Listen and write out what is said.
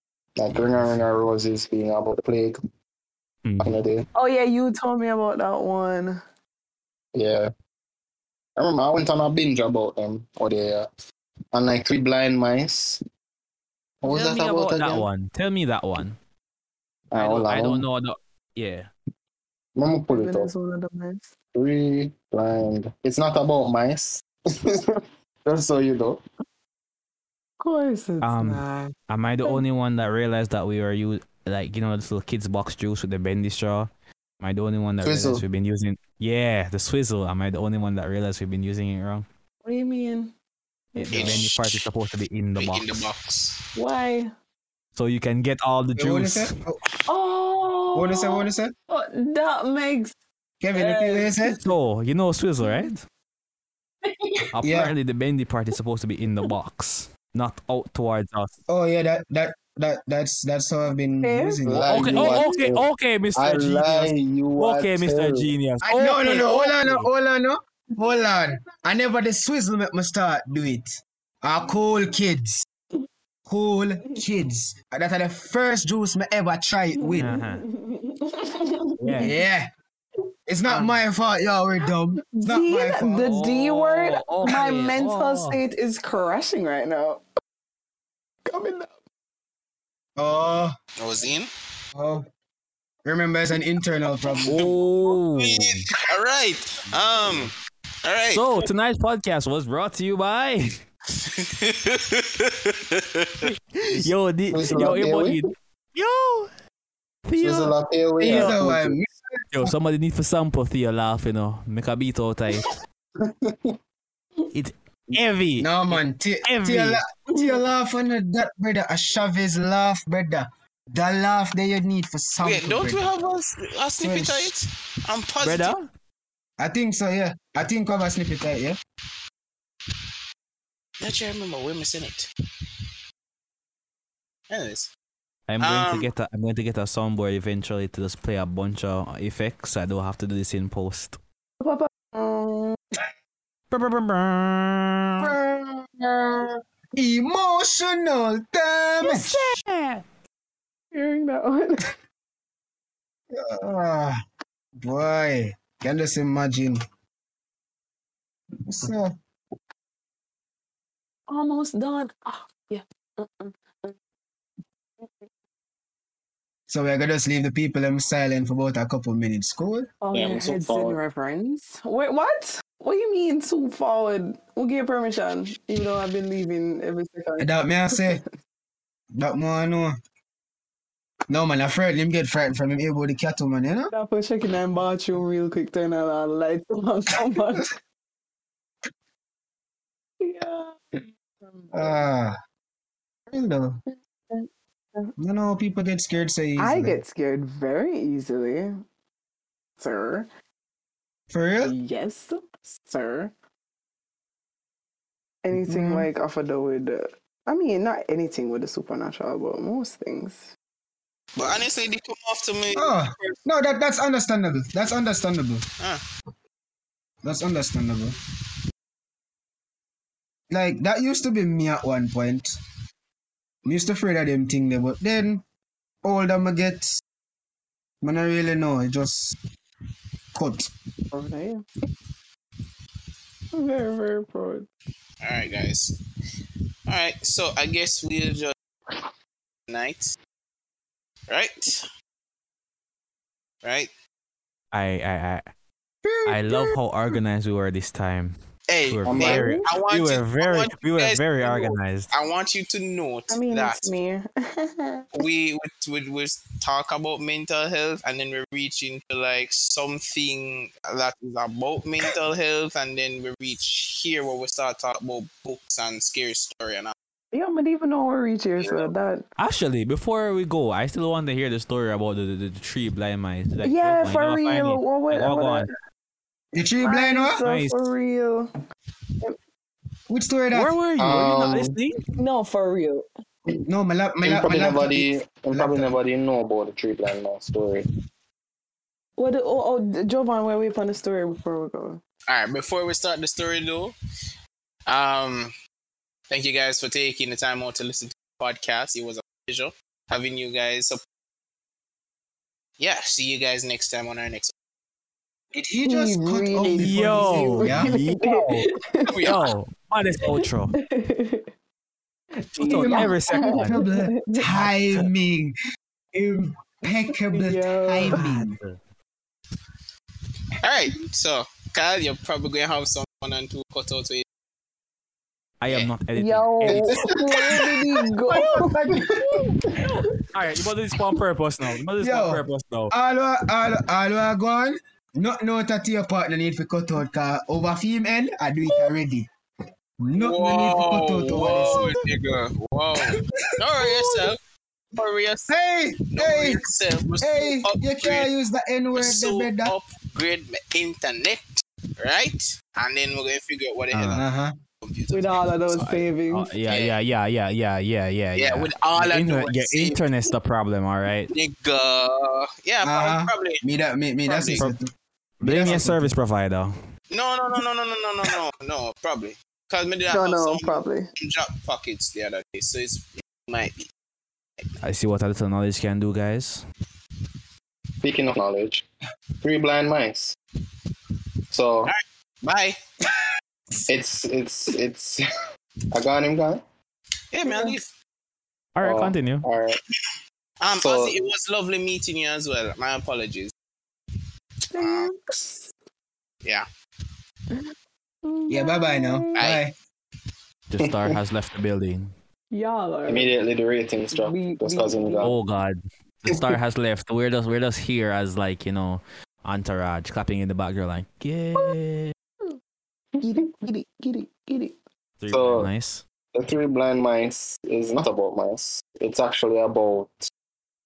Like Ring Ring Roses being about the plague on the day. Oh yeah, you told me about that one. Yeah. I remember I went on a binge about them or they uh, and like three blind mice. What was Tell that me about, about that again? one. Tell me that one. Ah, I hold don't, I on. don't know. the- Yeah. Let me pull it Even up. is one of the best. Three blind. It's not about mice. Just so you know. Of course, it's Um, not. Am I the only one that realized that we were you like you know this little kids box juice with the bendy straw? Am I the only one that Swizzle. realized we've been using? Yeah, the swizzle. Am I the only one that realized we've been using it wrong? What do you mean? Yeah, the It's- bendy part is supposed to be in the Be box, in the box. Why? so you can get all the What you say? juice. Oh, Oh, What you say? What you say? oh, that makes Kevin, you feel what you say? So you know swizzle, right? Yeah. Apparently, the bendy part is supposed to be in the box, not out towards us. Oh yeah, that that that that's that's how I've been Eh? using it. Lie, Okay, you oh, are okay, terrible. okay, Mr. I lie, Genius. you are Okay, Mr. terrible. Genius. Oh, I, no no Okay, no, hold on, okay. no, hold on, no, hold on. I never the swizzle make me start do it. I cool kids. Cool kids. That are the first juice me ever try it with. Uh-huh. Yeah. Um, Yeah. It's not my fault, y'all were dumb. It's not Dean, my fault. the D Oh, word. My okay. mental Oh. state is crashing right now. Coming up. Oh, I was in. oh. Remember, it's an internal problem. Oh. Hmm. All right. Um. All right. So tonight's podcast was brought to you by Yo, the, Who's yo, not there everybody, with? yo, Swizzle Theo, up here, we Either are. way, yo, somebody need for sample Theo laugh, you know, make a beat out of it. It's heavy. No, man. T- Every- Tia la- Tia laugh on that, brother. A Chavez laugh, brother. The laugh that you need for something. Wait, don't we brother. have a, a snippet of it? I'm positive. brother. I think so, yeah. I think cover snippet right, yeah? Don't you remember we're missing it? Anyways, I'm going Um, to get a I'm going to get a soundboard eventually to just play a bunch of effects. so I don't have to do this in post. Papa. Um, Brr-brr-brr-brr. Emotional damage. hearing that one. Ah, boy, can just imagine. So, Almost done. Ah, yeah. Mm-mm. so we're gonna just leave the people them silent for about a couple minutes. Cool. Bow Yeah, your we're so heads in forward. reverence. Wait, what? What do you mean too forward? We'll get permission, even though I've been leaving every second. That me I say. That man know. No man, I frightened him get frightened from him able the cattle man, you know? That was checking that bathroom real quick, turn on the lights on someone. yeah. Um, Ah, real though. You know, people get scared so easily. I get scared very easily, sir. for real. Yes, sir. Anything Mm-hmm. Mhm. like off of the with, uh, I mean, not anything with the supernatural, but most things. but honestly, they come after me. Oh no, that that's understandable. That's understandable. Ah. That's understandable. Like that used to be me at one point. I used to afraid of them thing there, but then older I get, man, I really know. I just cut. Proud I am. Very, very proud. All right, guys. All right, so I guess we'll just night, right? Right. I I I I love how organized we were this time. Hey, We were hey, very I want we you, were I very want you we were guys very to know- organized. I want you to note I mean, that it's me. we would would would talk about mental health, and then we reach into like something that is about mental health, and then we reach here where we start talking about books and scary story and all. yeah, but even though we're rich here, so that. Actually, before we go, I still want to hear the story about the, the, the three blind mice. Like, yeah, oh, you for know, finally. real. What would Like, oh, go what would on. The tree I- blind what? so Nice. For real. Which story that? Where were you? Were you not Um, listening? No, for real. No, my lap, my And lap, my probably lap. nobody, and probably laptop. nobody know about the tree blind mouse story. What? The, oh, oh, Jovan, where we on the story before we go? All right, before we start the story though, um, thank you guys for taking the time out to listen to the podcast. It was a pleasure having you guys. Up. Yeah, see you guys next time on our next. Did he just He cut off really- the Yo, phone? Yeah. yo, We are. yo, on this outro. Yeah. So every second one. Impeccable timing. Impeccable Yo. timing. All right, so Kyle, you're probably gonna have someone and two cut out with. I am not editing. Yo, Edit. where did he go? All right, you must do this for on purpose now. You must do this Yo. for on purpose now. all who are- all all who are gone. Not know that your partner need to cut out car over him end, I do it already. Not no need to cut out Whoa, over whoa, this. nigga, whoa! Don't worry yourself. Don't worry yourself. Hey, Don't worry hey, yourself. We're so hey, you can't upgrade. use the N We're word, so the better. upgrade my internet, right? And then we're gonna figure out what the hell Uh huh. computer. With all of those Sorry. savings. Uh, yeah, yeah, yeah, yeah, yeah, yeah, yeah. Yeah, with all your, I do, inter- is your say, internet's the problem. All right, nigga. Yeah, Uh-huh. prob- probably. Me that, me, me that's it. Probably. blame your service provider. No, no, no, no, no, no, no, no, no, no, probably. Cause maybe I No, have no, some probably. drop pockets the other day, so it's might be. I see what a little knowledge can do, guys. Speaking of knowledge, three blind mice. So Bye. it's it's it's. I got him, guy. Yeah, man, leave. All right, Oh. continue. All right. Um, So- Ozzy, it was lovely meeting you as well. My apologies. Thanks. Yeah. Yeah, bye bye now. Bye. The star has left the building. Y'all are. Immediately the ratings dropped We- just we- because him got. Oh God, the star has left. We're just we're just here as like you know, entourage clapping in the background like yeah. Get it, get it, get it, get it. Three So- nice. The Three Blind Mice is not about mice. It's actually about